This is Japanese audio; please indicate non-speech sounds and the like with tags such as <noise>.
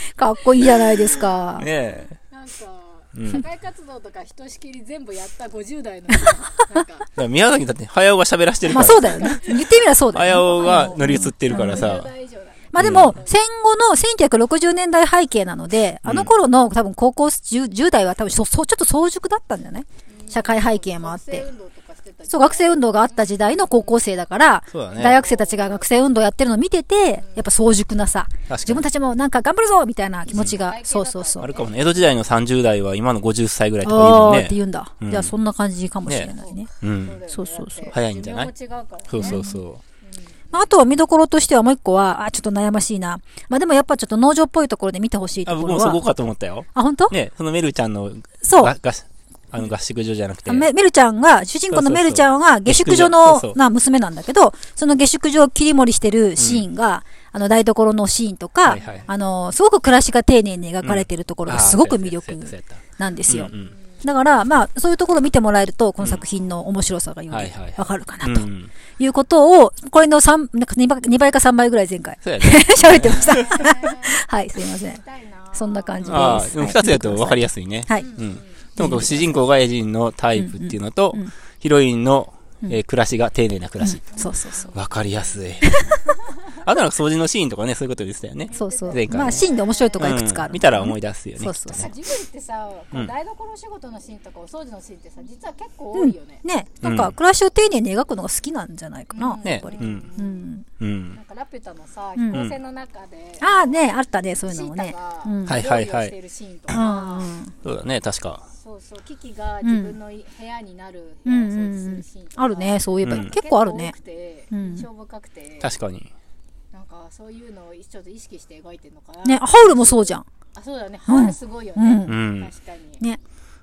かっこいいじゃないですか。ねえ。なんかうん社会活動とかひとしきり全部やった50代の人なんか <laughs> だから宮崎だって、早尾が喋らしてるまかあら。そうだよね。言ってみればそうだ早よ尾ね。が乗り移ってるから50さ。代以上だねまあでも、戦後の1960年代背景なので、あの頃の多分高校 10, 10代は多分そそちょっと早熟だったんじゃない社会背景もあっ学生て。運動とかしてそう、学生運動があった時代の高校生だから、そうだね。大学生たちが学生運動やってるのを見てて、やっぱ早熟なさ、確自か分に。たちもなんか頑張るぞみたいな気持ちが、うんそうそうそう。あるかもね。江戸時代の30代は今の50歳ぐらいとか言うあもんあーっねて。言うんだ。うんじゃあそんな感じかもしれないね。うん。そうそうそう早いんじゃない寿命も違う <laughs> からねそうそうそ。まあ、あとは見どころとしてはもう一個は、あ、ちょっと悩ましいな。まあでもやっぱちょっと農場っぽいところで見てほしいうあ、とこ僕ろもそは。こかと思ったよ。あ、本当？ね、そのメルちゃんのそうが。合あの合宿所じゃなくて。あメメルちゃんが、主人公のメルちゃんが下宿そ所うそうそのうな娘なんだけど、その下宿所を切り盛りしてるシーンが、あの台所のシーンとか、はいはいあの、すごく暮らしが丁寧に描かれてるところがすごく魅力なんでですよ。うんだから、まあ、そういうところを見てもらえると、この作品の面白さがよはいりはいはいわかるかうん。なうとんいうことを、これの三なんか2倍二倍か3倍ぐらい前回 <laughs> そうやね。喋ってました。 <laughs> はい、すいません見。たいなそんな感じです。ああ、でもは二いつやと分かりやすいね。はい。うん。ともかく主人公がエジンのタイプっていうのとうんうん、ヒロインのうんえー暮らしが丁寧な暮らし。そうそうそう。分かりや <laughs> すい。あとなんか掃除のシーンとかね、そういうことでしたよね。そうそう。前回ねまあ、シーンで面白いとこはいくつかあうる、ん見たら思い出すよね。そうそうそう。ジブリってさ、こううん台所仕事のシーンとかお掃除のシーンってさ、実は結構多いよね。ね、なんか暮らしを丁寧に描くのが好きなんじゃないかな、うんやっねぱり。。ううんん。うんな。んかラピュタのさ、うん飛行船の中で、ああね、あったね、そういうシのーもタね。がうんはい料理をしてるシーンとうか、んうんそうだね、確か。そうそう、キキが自分のい部屋になる部う屋をんう掃除すんるシーンとか。あるね、そういえば、うん結構あるね結。構多くてう印ん象深くて、確かに。なんかそういうのをちょっと意識して描いてるのかな。ね、ハウルもそうじゃん。あ、そうだね。ハウルすごいよね。ううん。確かに。ね。